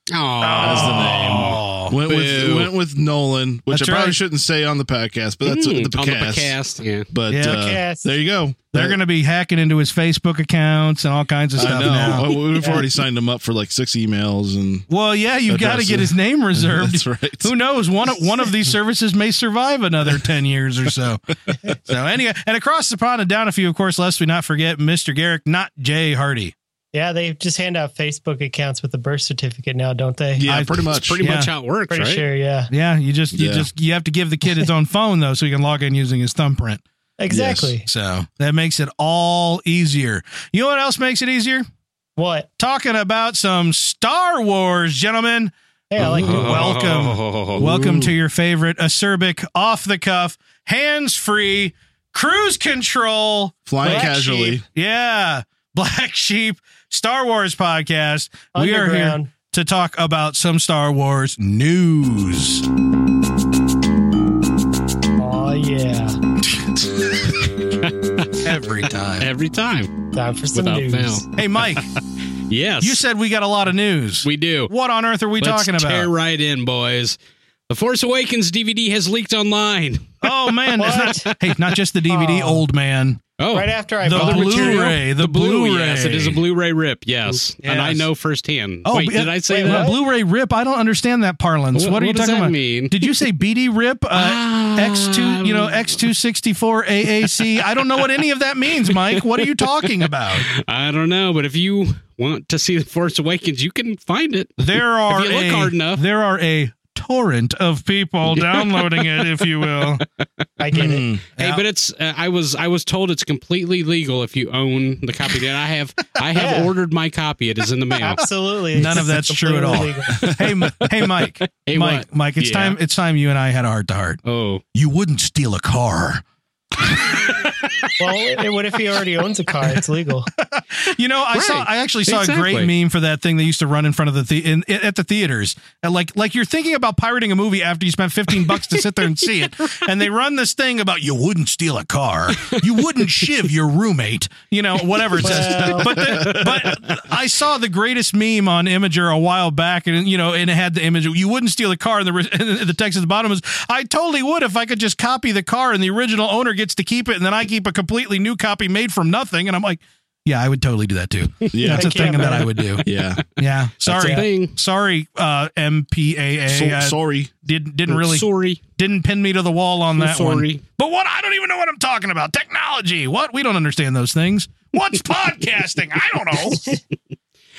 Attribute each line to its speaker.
Speaker 1: Aw.
Speaker 2: Oh,
Speaker 3: Went with,
Speaker 1: boo.
Speaker 3: went with Nolan, which
Speaker 2: That's
Speaker 3: I probably
Speaker 2: right. Mm-hmm.
Speaker 3: shouldn't say on the podcast, but that's uh,
Speaker 1: Mm,
Speaker 3: the, podcast.
Speaker 1: on the podcast. Yeah.
Speaker 3: But
Speaker 2: Yeah.
Speaker 3: uh,
Speaker 4: Podcast.
Speaker 3: there you go.
Speaker 2: They're going to be hacking into his Facebook accounts and all kinds of
Speaker 3: I
Speaker 2: stuff now.
Speaker 3: know. Oh, We've already signed him up for like six emails, and
Speaker 2: Well, yeah, you've got to
Speaker 3: Address
Speaker 2: get
Speaker 3: it.
Speaker 2: his name reserved.
Speaker 3: that's right.
Speaker 2: Who knows? One one of these services may survive another ten years or so. So anyway, and across the pond and down a few, of course, lest we not forget Mr. Garrick, not Jay Hardy.
Speaker 4: Yeah, they just hand out Facebook accounts with a birth certificate now, don't they?
Speaker 3: Yeah,
Speaker 2: I-
Speaker 3: pretty much.
Speaker 1: That's pretty
Speaker 2: Yeah.
Speaker 1: much how it works,
Speaker 4: Pretty
Speaker 1: right?
Speaker 4: sure, yeah.
Speaker 2: Yeah, you just you
Speaker 3: Yeah.
Speaker 2: just you have to give the kid his own phone though, so he can log in using his thumbprint.
Speaker 4: Exactly.
Speaker 2: So that makes it all easier. You know what else makes it easier?
Speaker 4: What?
Speaker 2: Talking about some Star Wars, gentlemen.
Speaker 4: Hey, I like
Speaker 5: Uh-huh.
Speaker 1: Oh,
Speaker 4: new
Speaker 2: Welcome.
Speaker 1: Oh.
Speaker 2: Welcome to your favorite acerbic, off the cuff, hands free, cruise control.
Speaker 3: flying
Speaker 4: Black
Speaker 3: casually.
Speaker 4: sheep.
Speaker 2: Yeah. Black Sheep Star Wars podcast. We are here
Speaker 4: underground.
Speaker 2: to talk about some Star Wars news.
Speaker 4: Oh, yeah.
Speaker 2: Every time.
Speaker 1: Every time.
Speaker 4: Time for some
Speaker 1: Without
Speaker 4: news.
Speaker 1: fail.
Speaker 2: hey, Mike,
Speaker 1: Yes.
Speaker 2: you said we got a lot of news.
Speaker 1: we do.
Speaker 2: what on earth are we
Speaker 1: Let's
Speaker 2: talking about?
Speaker 1: Tear right in, boys. The Force Awakens DVD has leaked online.
Speaker 2: oh, man. It's not, hey, not just the DVD,
Speaker 4: Oh.
Speaker 2: old man.
Speaker 1: Oh,
Speaker 4: Right after I
Speaker 2: The
Speaker 4: bought
Speaker 2: Blu-ray.
Speaker 4: material-
Speaker 2: Blu-ray, the Blu-ray.
Speaker 1: Yes, it is a Blu-ray rip. Yes, and I
Speaker 2: Yes.
Speaker 1: know firsthand.
Speaker 2: Oh,
Speaker 1: Wait,
Speaker 2: yeah.
Speaker 1: did I say
Speaker 4: Wait,
Speaker 1: that?
Speaker 2: A Blu ray rip. I don't understand that parlance. What,
Speaker 1: Wh-
Speaker 2: are you
Speaker 1: does
Speaker 2: talking
Speaker 1: that
Speaker 2: about?
Speaker 1: Mean?
Speaker 2: Did you say BD rip? Uh,
Speaker 1: Ah,
Speaker 2: X2, you know, X264 AAC. I don't know what any of that means, Mike. What are you talking about?
Speaker 1: I don't know, but if you want to see the Force Awakens, you can find it.
Speaker 2: There are
Speaker 1: you look
Speaker 2: a,
Speaker 1: hard enough.
Speaker 2: There are a torrent of people downloading it, if you will.
Speaker 4: I get it.
Speaker 1: Hey, but it's uh, I was I was told it's completely legal if you own the copy that I have. I have
Speaker 4: Yeah.
Speaker 1: ordered my copy. It is in the mail.
Speaker 4: Absolutely.
Speaker 2: None of that's true at all.
Speaker 4: completely legal.
Speaker 2: hey, M- hey, Mike,
Speaker 1: Hey,
Speaker 2: Mike,
Speaker 1: what?
Speaker 2: Mike, it's
Speaker 1: Yeah.
Speaker 2: time. It's time you and I had a heart to heart.
Speaker 1: Oh,
Speaker 2: You wouldn't steal a car.
Speaker 4: Well, it- what if he already owns a car? It's legal.
Speaker 2: You know, I saw.
Speaker 1: Right.
Speaker 2: I actually saw a great
Speaker 1: Exactly.
Speaker 2: meme for that thing they used to run in front of the, the in, at the theaters. And like, like you're thinking about pirating a movie after you spent 15 bucks to sit there and see it, and they run this thing about you wouldn't steal a car, you wouldn't shiv your roommate, you know, whatever it says.
Speaker 4: Well.
Speaker 2: But the, but I saw the greatest meme on Imager a while back, and you know, and it had the image of, you wouldn't steal a car, and the re- and the text at the bottom was I totally would if I could just copy the car, and the original owner gets to keep it, and then I keep a completely new copy made from nothing, and I'm like. Yeah, I would totally do that too.
Speaker 3: Yeah.
Speaker 2: That's a thing
Speaker 4: can't,
Speaker 2: that
Speaker 4: man.
Speaker 2: I would do.
Speaker 3: yeah.
Speaker 2: Yeah.
Speaker 1: that's a
Speaker 2: Sorry.
Speaker 1: thing.
Speaker 2: Sorry, uh,
Speaker 3: So,
Speaker 2: MPAA. uh,
Speaker 3: sorry.
Speaker 2: didn't didn't really
Speaker 1: sorry.
Speaker 2: didn't pin me to the wall on that
Speaker 1: sorry.
Speaker 2: one. But what I don't even know what I'm talking about. Technology. What we don't understand those things. What's podcasting? I don't know.